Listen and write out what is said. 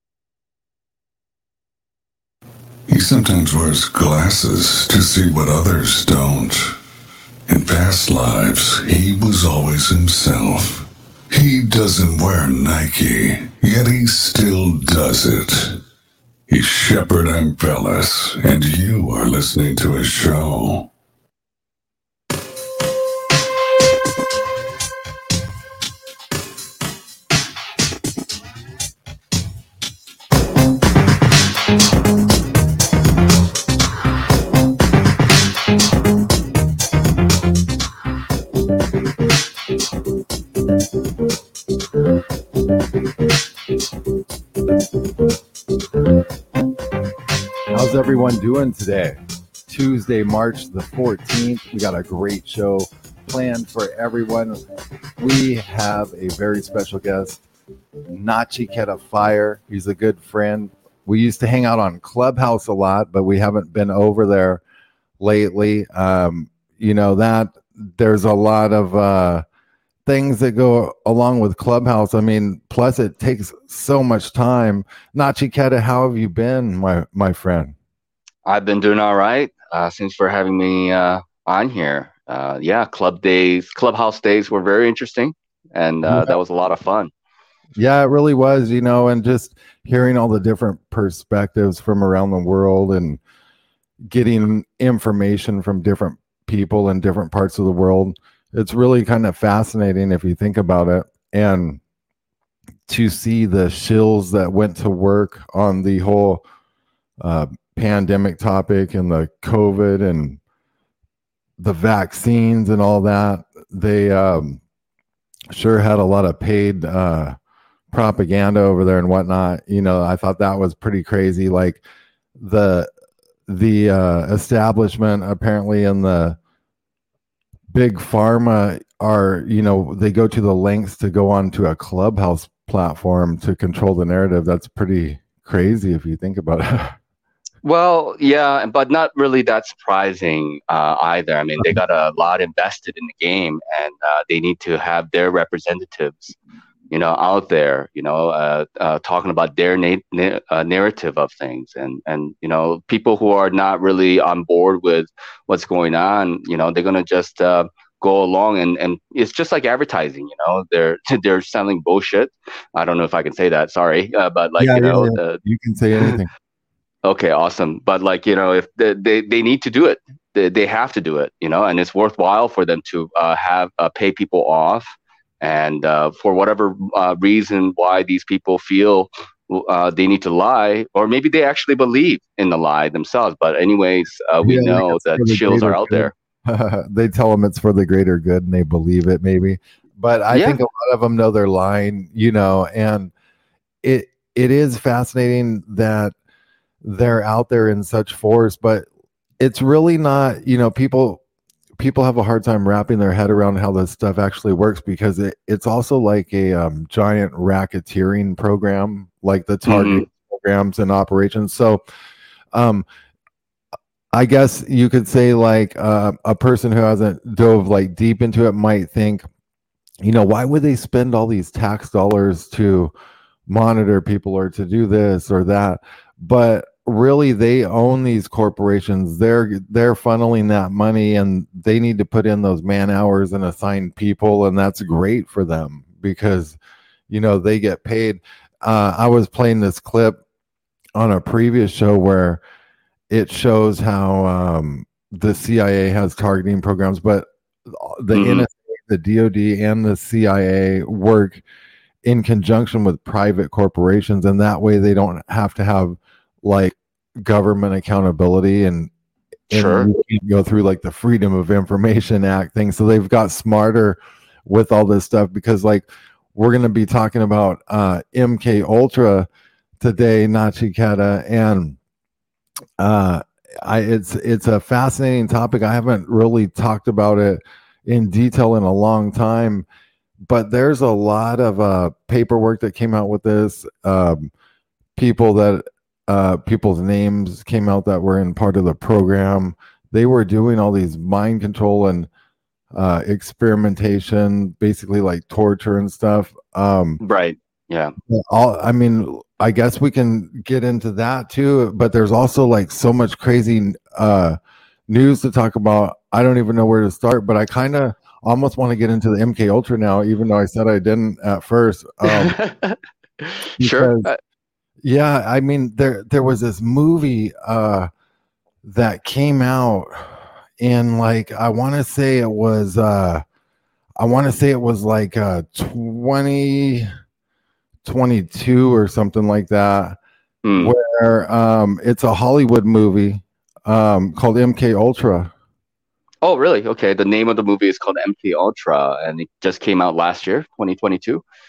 He sometimes wears glasses to see what others don't. In past lives, he was always himself. He doesn't wear Nike, yet he still does it. He's Shepard Ambellas, and you are listening to his show. Everyone doing today? Tuesday, March the 14th. We got a great show planned for everyone. We have a very special guest, Nachi Nachiketa Fire. He's a good friend. We used to hang out on Clubhouse a lot, but we haven't been over there lately. Um, you know, that there's a lot of uh, things that go along with Clubhouse. I mean, plus it takes so much time. Nachi Nachiketa, how have you been, my my friend? I've been doing all right. Uh, thanks for having me uh, on here. Uh, yeah, club days, clubhouse days were very interesting, and uh, Yeah. that was a lot of fun. Yeah, it really was, you know, and just hearing all the different perspectives from around the world and getting information from different people in different parts of the world. It's really kind of fascinating if you think about it. And to see the shills that went to work on the whole uh, pandemic topic and the COVID and the vaccines and all that, they um, sure had a lot of paid uh, propaganda over there and whatnot. You know, I thought that was pretty crazy. Like the the uh, establishment apparently in the big pharma are you know they go to the lengths to go onto a clubhouse platform to control the narrative that's pretty crazy if you think about it Well, yeah, but not really that surprising uh, either. I mean, they got a lot invested in the game, and uh, they need to have their representatives, you know, out there, you know, uh, uh, talking about their na- na- uh, narrative of things, and and you know, people who are not really on board with what's going on, you know, they're gonna just uh, go along, and and it's just like advertising, you know, they're they're selling bullshit. I don't know if I can say that, sorry, uh, but like Yeah, you yeah, know, yeah. the you can say anything Okay, awesome. But like, you know, if they they, they need to do it, they, they have to do it, you know, and it's worthwhile for them to uh, have uh, pay people off, and uh, for whatever uh, reason why these people feel uh, they need to lie, or maybe they actually believe in the lie themselves. But anyways, uh, we Yeah, know that shills are out good. there. they tell them it's for the greater good and they believe it maybe but i Yeah. think a lot of them know they're lying you know and it it is fascinating that they're out there in such force but it's really not you know people people have a hard time wrapping their head around how this stuff actually works because it, it's also like a um, giant racketeering program like the target programs and operations so um I guess you could say like uh, a person who hasn't dove like deep into it might think, you know, why would they spend all these tax dollars to monitor people or to do this or that? But really, they own these corporations. They're they're funneling that money, and they need to put in those man hours and assign people, and that's great for them because you know they get paid. Uh, I was playing this clip on a previous show where it shows how um, the CIA has targeting programs, but the Mhm. NSA, the DoD, and the CIA work in conjunction with private corporations, and that way they don't have to have like government accountability and. and Sure. go through like the Freedom of Information Act thing. So they've got smarter with all this stuff because like we're going to be talking about uh, MK Ultra today, Nachiketa, and uh, I it's it's a fascinating topic. I haven't really talked about it in detail in a long time, but there's a lot of uh, paperwork that came out with this. Um, people that uh, people's names came out that were in part of the program. They were doing all these mind control and uh, experimentation, basically like torture and stuff. Um, right. Yeah. All, I mean, I guess we can get into that too, but there's also like so much crazy uh, news to talk about. I don't even know where to start, but I kind of almost want to get into the MK Ultra now, even though I said I didn't at first. Um, sure. Uh, yeah, I mean there there was this movie uh, that came out in like I want to say it was uh, I want to say it was like uh, 2022 or something like that mm. where um, it's a Hollywood movie um, called MK Ultra. Oh, really? Okay. The name of the movie is called MK Ultra, and it just came out last year, 2022.